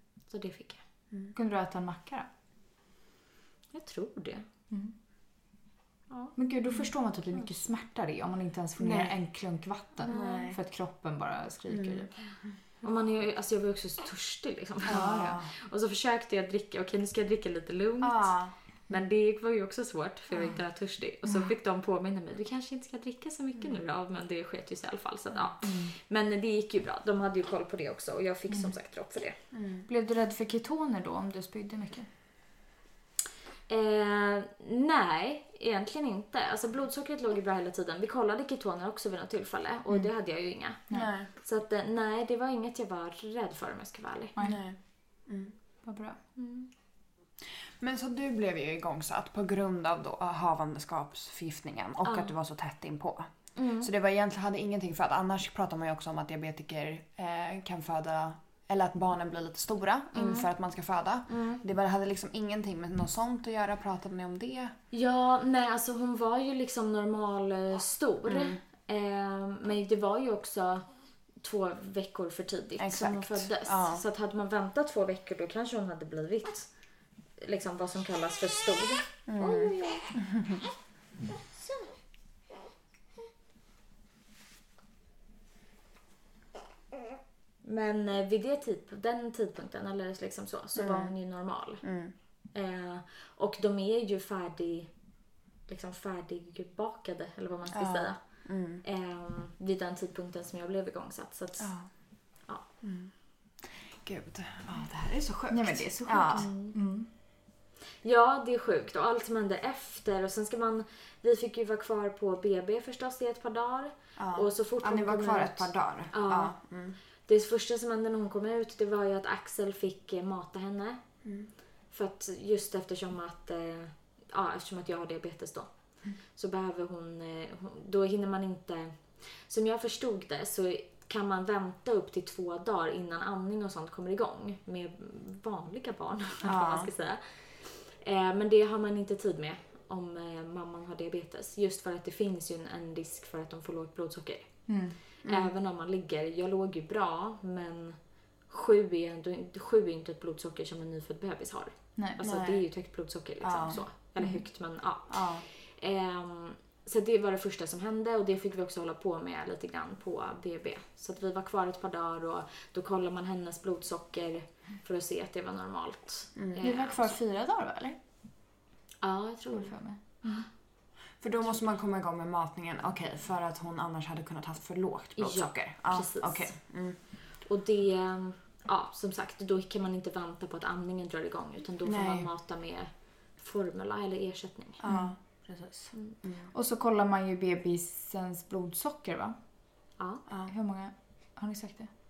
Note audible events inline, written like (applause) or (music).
Så det fick jag. Kunde du äta en macka då? Jag tror det. Men gud, då Mm. förstår man typ hur mycket smärta det är om man inte ens får ner en klunk vatten. För att kroppen bara skriker. Och man är, ju- alltså jag var ju också så törstig liksom. Ja. Och så försökte jag dricka, okej nu ska jag dricka lite lugnt. Ah, Ja. Men det var ju också svårt för jag var inte törstig. Och så fick de påminna mig, du kanske inte ska dricka så mycket nu då. Men det sket ju sig i alla fall. Så att, ja. Men det gick ju bra, de hade ju koll på det också och jag fick som sagt dropp för det. Blev du rädd för ketoner då om du spydde mycket? Eh, nej, egentligen inte. Alltså blodsockret låg ju bra hela tiden. Vi kollade ketoner också vid något tillfälle och det hade jag ju inga. Nej. Så att, eh, nej, det var inget jag var rädd för om jag ska vara ärlig. Nej. Vad bra. Men så du blev ju igångsatt på grund av då eh, havandeskapsförgiftningen och att du var så tätt inpå. Så det var egentligen, hade ingenting för att annars pratar man ju också om att diabetiker eh, kan föda eller att barnen blir lite stora inför att man ska föda. Det var, hade liksom ingenting med något sånt att göra. Pratade ni om det? Ja, nej alltså hon var ju liksom normal eh, stor. Mm. Eh, men det var ju också två veckor för tidigt som hon Exakt, föddes. ja. Så att hade man väntat två veckor då kanske hon hade blivit liksom vad som kallas för stor. Mm. Men eh, vid det tid, den tidpunkten, eller liksom så, Mm. så var hon ju normal. Eh, och de är ju färdig, liksom färdigbakade, eller vad man ska säga. Mm. Eh, vid den tidpunkten som jag blev igångsatt. Så att, ja. Gud, ja, det här är så sjukt. Nej men det är så sjukt. Ja. Ja, det är sjukt och allt som hände efter. Och sen ska man, vi fick ju vara kvar på BB förstås i ett par dagar. Och så fort Ja, ni var kom kvar ut- ett par dagar. Mm. Ja. Det första som hände när hon kom ut det var ju att Axel fick eh, mata henne. För att just eftersom att, eh, ja, eftersom att jag har diabetes då. Så behöver hon, eh, hon, då hinner man inte. Som jag förstod det så kan man vänta upp till två dagar innan amning och sånt kommer igång. Med vanliga barn, (laughs) eller vad man ska säga. Eh, men det har man inte tid med om eh, mamman har diabetes. Just för att det finns ju en, en risk för att de får lågt blodsocker. Mm. Även om man ligger, jag låg ju bra men sju är, ändå, inte- sju är inte ett blodsocker som en nyfödd bebis har. Nej. Alltså Nej. det är ju ett högt blodsocker liksom. Ja. Så. Eller högt men ja. Ja. Ehm, så det var det första som hände och det fick vi också hålla på med lite grann på BB. Så att vi var kvar ett par dagar och då kollar man hennes blodsocker för att se att det var normalt. Mm. Vi Ehm, var kvar fyra dagar va, eller? Ja, jag tror Mm. Tror det. jag för mig. För då måste man komma igång med matningen. Okej, för att hon annars hade kunnat haft för lågt blodsocker. Ja, precis. okej. Mm. Och det, ja som sagt, då kan man inte vänta på att amningen drar igång utan då får Nej. man mata med formula eller ersättning. Ja, precis. Och så kollar man ju bebisens blodsocker va? Ja, Hur många? Har ni sagt det?